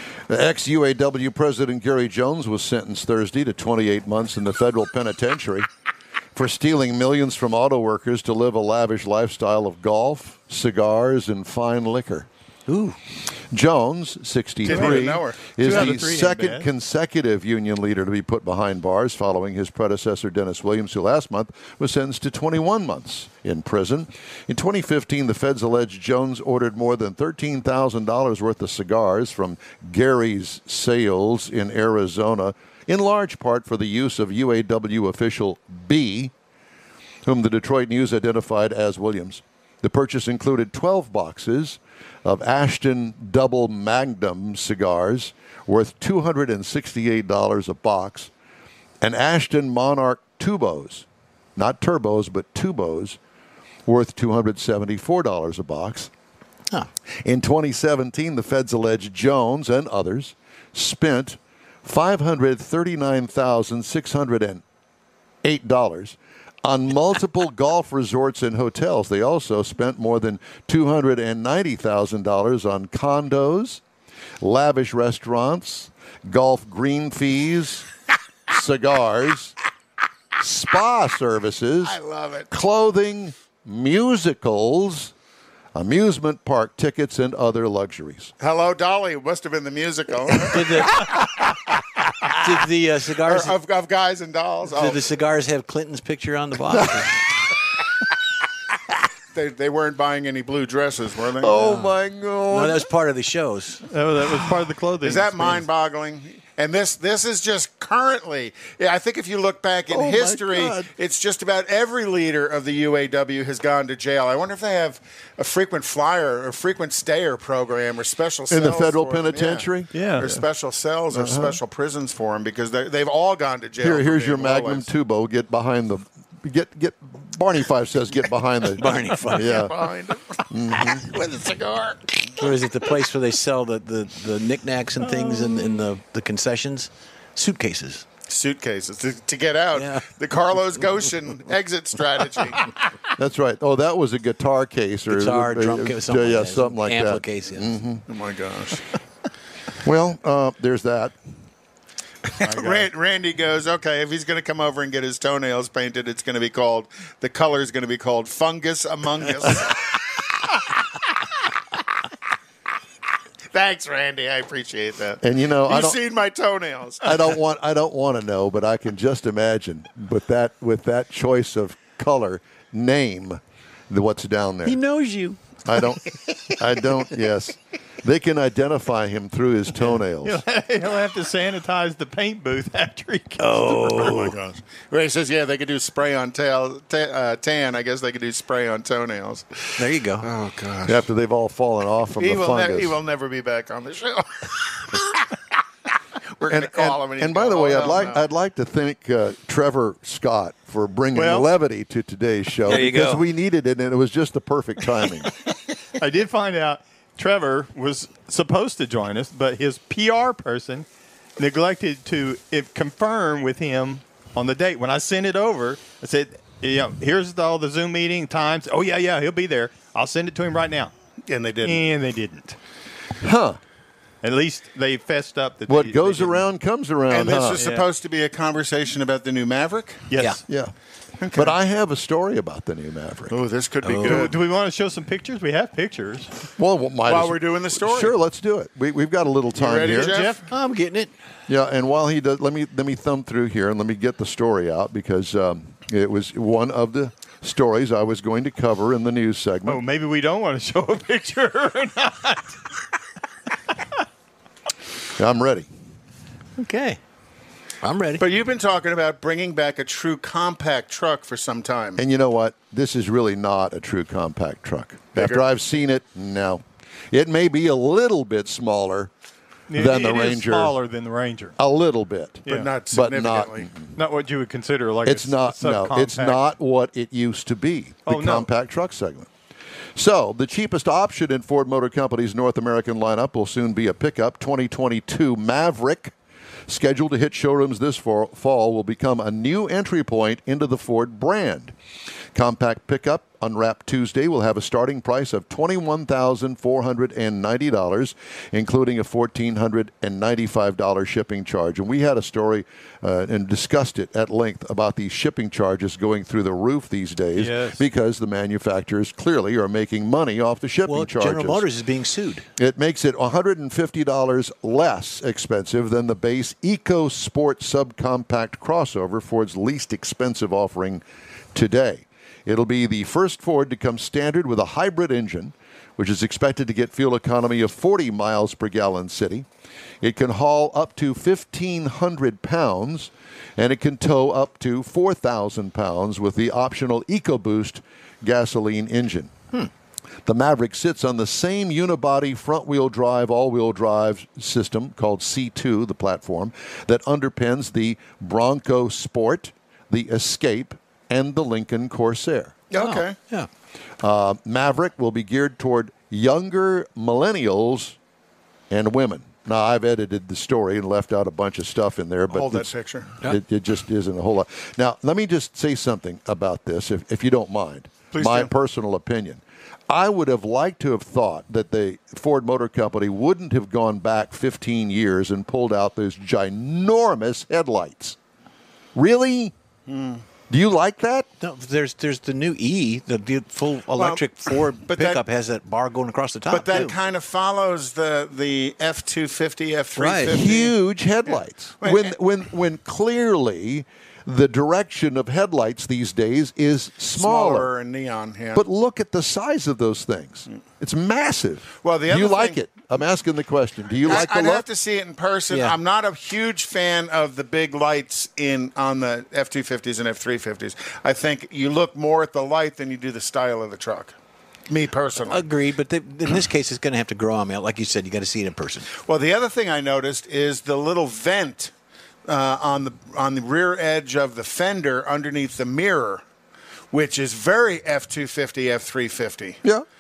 Ex UAW President Gary Jones was sentenced Thursday to 28 months in the federal penitentiary for stealing millions from auto workers to live a lavish lifestyle of golf, cigars, and fine liquor. Ooh. Jones, Didn't 63, even know her. is Two out the of three ain't second bad. consecutive union leader to be put behind bars following his predecessor, Dennis Williams, who last month was sentenced to 21 months in prison. In 2015, the feds alleged Jones ordered more than $13,000 worth of cigars from Gary's Sales in Arizona, in large part for the use of UAW official B, whom the Detroit News identified as Williams. The purchase included 12 boxes of Ashton Double Magnum cigars worth $268 a box and Ashton Monarch Tubos, not turbos, but tubos, worth $274 a box. Huh. In 2017, the feds alleged Jones and others spent $539,608 on multiple golf resorts and hotels. They also spent more than $290,000 on condos, lavish restaurants, golf green fees, cigars, spa services I love it. clothing, musicals, amusement park tickets, and other luxuries. Hello, Dolly must have been the musical Did the, did the uh, Or cigars Ah. of, of guys and dolls. Oh, did the cigars have Clinton's picture on the box? they, they weren't buying any blue dresses, were they? Oh Oh, my God. no, that was part of the shows. Oh, that was part of the clothing. is that expense. mind-boggling? And this this is just currently. Yeah, I think if you look back in Oh, my history, God. it's just about every leader of the UAW has gone to jail. I wonder if they have a frequent flyer or frequent stayer program or special In the cells federal for them. penitentiary? Uh-huh. Yeah. or special cells or special prisons for them because they, they've all gone to jail. Here, for here's being your Magnum lowlifes. Tubo. Get behind the. Get, get. Barney Five says get behind the. Barney Fife. Yeah. behind him Mm-hmm. with a cigar. Or is it the place where they sell the, the, the knickknacks and things in, in the, the concessions? Suitcases. Suitcases to, to get out. Yeah. The Carlos Goshen exit strategy. That's right. Oh, that was a guitar case or. Guitar, uh, drum uh, case, something yeah, like that. something like Ampli that. Mm-hmm. case, yes. oh my gosh. Well, uh, there's that. Ran- Randy goes, okay, if he's going to come over and get his toenails painted, it's going to be called, the color is going to be called Fungus Among Us. Thanks, Randy. I appreciate that. And you know, I You've don't. seen my toenails. I don't want I don't want to know, but I can just imagine. But that with that choice of color, name, the, what's down there. knows you. I don't. I don't. Yes, they can identify him through his toenails. He'll have to sanitize the paint booth after he comes. Oh my gosh. Ray says, yeah, they could do spray on tail, ta- uh, tan. I guess they could do spray on toenails. There you go. Oh, gosh. After they've all fallen off from He the will, ne- fungus. he will never be back on the show. We're going and, to call him. and, he's and by gonna- the way, oh, I'd hell like no. I'd like to thank uh, Trevor Scott for bringing Well- levity to today's show There you because go. we needed it and it was just the perfect timing. I did find out Trevor was supposed to join us, but his PR person neglected to if, confirm with him on the date. When I sent it over, I said, you know, here's the, all the Zoom meeting times. Oh yeah, yeah, he'll be there. I'll send it to him right now. And they didn't. And they didn't. Huh. At least they fessed up that What they- they goes didn't. around comes around. And this huh? is supposed to be a conversation about the new Maverick. Yes. yeah. But I have a story about the new Maverick. Oh, this could be Do, good. do we want to show some pictures? We have pictures. Well, we might While as- we're doing the story. sure, let's do it. We, we've got a little time ready, here. Jeff? I'm getting it. Yeah, and while he does, let me let me thumb through here and let me get the story out because um, it was one of the stories I was going to cover in the news Oh, segment. maybe we don't want to show a picture. Oh. I'm ready. Okay. I'm ready. But you've been talking about bringing back a true compact truck for some time. And you know what? This is really not a true compact truck. After I've seen it, no. It may be a little bit smaller than the It is Ranger. smaller than the Ranger. A little bit. Yeah. But not But not- significantly. Mm-hmm. Not what you would consider like. a It's not no, it's subcompact. not what it used to be. The Oh, no. compact truck segment. So the cheapest option in Ford Motor Company's North American lineup will soon be a pickup 2022 Maverick. Scheduled to hit showrooms this fall, fall will become a new entry point into the Ford brand. Compact pickup unwrapped Tuesday will have a starting price of $21,490, including a $1,495 shipping charge. And we had a story uh, and discussed it at length about these shipping charges going through the roof these days Yes. because the manufacturers clearly are making money off the shipping well, charges. General Motors is being sued. It makes it $150 less expensive than the base Eco Sport subcompact crossover, Ford's least expensive offering today. It'll be the first Ford to come standard with a hybrid engine, which is expected to get fuel economy of 40 miles per gallon city. It can haul up to 1,500 pounds and it can tow up to 4,000 pounds with the optional EcoBoost gasoline engine. The Maverick sits on the same unibody front wheel drive, all wheel drive system called C2, the platform, that underpins the Bronco Sport, the Escape, and the Lincoln Corsair. Okay. Oh, Yeah. Uh, Maverick will be geared toward younger millennials and women. Now, I've edited the story and left out a bunch of stuff in there, but Hold that it's- picture. It, it just isn't a whole lot. Now, let me just say something about this, if, if you don't mind. Please my do. personal opinion. I would have liked to have thought that the Ford Motor Company wouldn't have gone back 15 years and pulled out those ginormous headlights. Really? Hmm. Do you like that? No, there's there's the new E, the, the full electric Ford but that- pickup has that bar going across the top. But that too. kind of follows the the F two fifty, F three Right. fifty. huge headlights. Wait, When and- when when clearly the direction of headlights these days is smaller. Smaller and neon, yeah. Mm. But look at the size of those things. It's massive. Well, the do you other like thing- it? I'm asking the question. Do you like I, the I'd look? have to see it in person. Yeah. I'm not a huge fan of the big lights in on the F two fifties and F three fifties. I think you look more at the light than you do the style of the truck. Me personally. Agreed, but they, in this case, it's going to have to grow on me. Like you said, you got to see it in person. Well, the other thing I noticed is the little vent uh, on the on the rear edge of the fender underneath the mirror, which is very F two fifty, F three fifty. yeah.